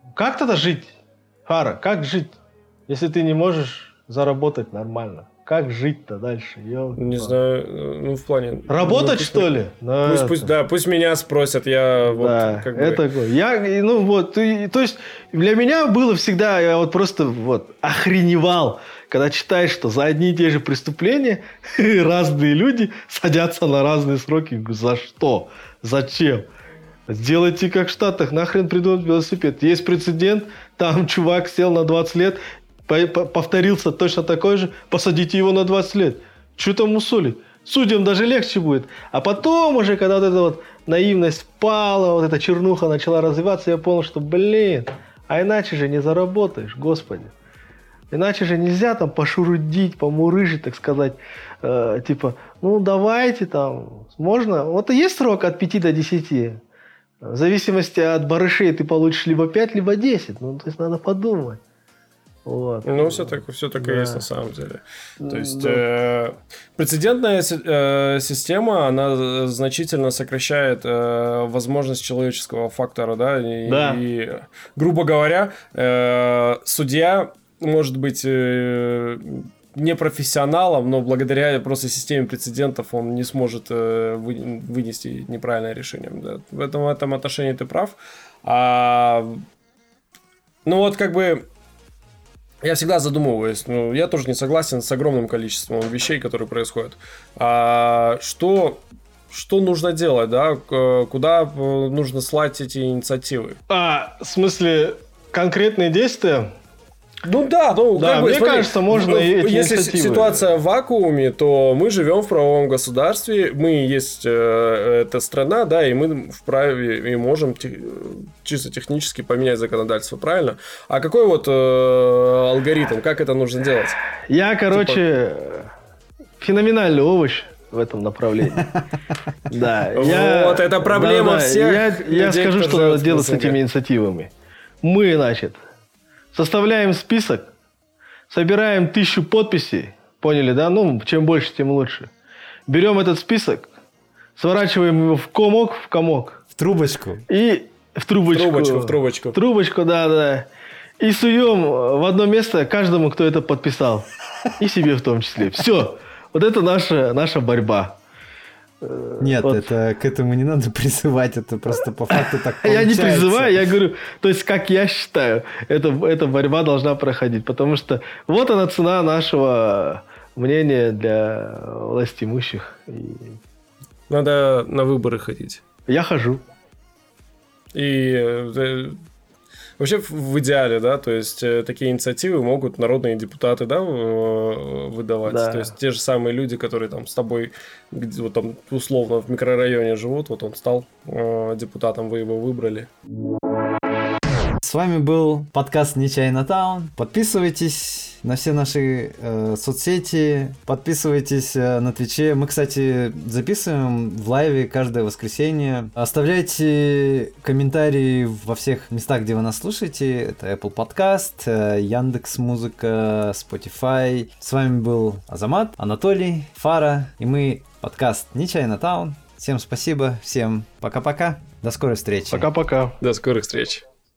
как тогда жить, Фара, как жить, если ты не можешь заработать нормально? Как жить-то дальше? Ёлка. Не знаю, ну в плане... Работать, ну, что ли? Ну, пусть, пусть, да, пусть меня спросят, я вот да, как бы... это Я, ну вот, и, то есть для меня было всегда, я вот просто вот охреневал, когда читаешь, что за одни и те же преступления разные люди садятся на разные сроки. За что? Зачем? Сделайте как в Штатах, нахрен придумать велосипед. Есть прецедент, там чувак сел на 20 лет, повторился точно такой же, посадите его на 20 лет. Что там мусолить? Судьям даже легче будет. А потом уже, когда вот эта вот наивность пала, вот эта чернуха начала развиваться, я понял, что, блин, а иначе же не заработаешь, господи. Иначе же нельзя там пошурудить, помурыжить, так сказать. Э, типа, ну давайте там, можно. Вот есть срок от 5 до 10. В зависимости от барышей ты получишь либо 5, либо 10. Ну, то есть надо подумать. Вот. Ну, все так, все так да. и есть на самом деле. То есть да. э, прецедентная э, система, она значительно сокращает э, возможность человеческого фактора, да, и, да. и грубо говоря, э, судья может быть э, не профессионалом, но благодаря просто системе прецедентов он не сможет э, вы, вынести неправильное решение. Да. В этом, в этом отношении ты прав. А, ну вот как бы я всегда задумываюсь, ну, я тоже не согласен с огромным количеством вещей, которые происходят. А, что, что нужно делать, да? Куда э, нужно слать эти инициативы? А, в смысле, конкретные действия? Ну да, ну да, как бы, мне смотри, кажется, можно эти Если ситуация в вакууме, то мы живем в правовом государстве, мы есть э, эта страна, да, и мы вправе и можем те, чисто технически поменять законодательство, правильно? А какой вот э, алгоритм, как это нужно делать? Я, короче, типа... феноменальный овощ в этом направлении. Да. Вот это проблема всех. Я скажу, что надо делать с этими инициативами. Мы, значит, Составляем список, собираем тысячу подписей, поняли, да? Ну, чем больше, тем лучше. Берем этот список, сворачиваем его в комок, в комок. В трубочку. И в трубочку. В трубочку, в трубочку. В трубочку, да, да. И суем в одно место каждому, кто это подписал. И себе в том числе. Все. Вот это наша, наша борьба. Нет, вот. это к этому не надо призывать, это просто по факту так получается. Я не призываю, я говорю, то есть как я считаю, это, эта борьба должна проходить, потому что вот она цена нашего мнения для власть имущих. Надо на выборы ходить. Я хожу. И э, Вообще в идеале, да, то есть э, такие инициативы могут народные депутаты, да, выдавать. Да. То есть те же самые люди, которые там с тобой, где, вот там условно в микрорайоне живут, вот он стал э, депутатом, вы его выбрали. С вами был подкаст Нечаянно Таун. Подписывайтесь на все наши э, соцсети, подписывайтесь э, на Твиче. Мы, кстати, записываем в лайве каждое воскресенье. Оставляйте комментарии во всех местах, где вы нас слушаете. Это Apple Podcast, э, Яндекс Музыка, Spotify. С вами был Азамат, Анатолий, Фара, и мы подкаст Нечаянно Таун. Всем спасибо, всем пока-пока. До скорой встречи. Пока-пока. До скорых встреч.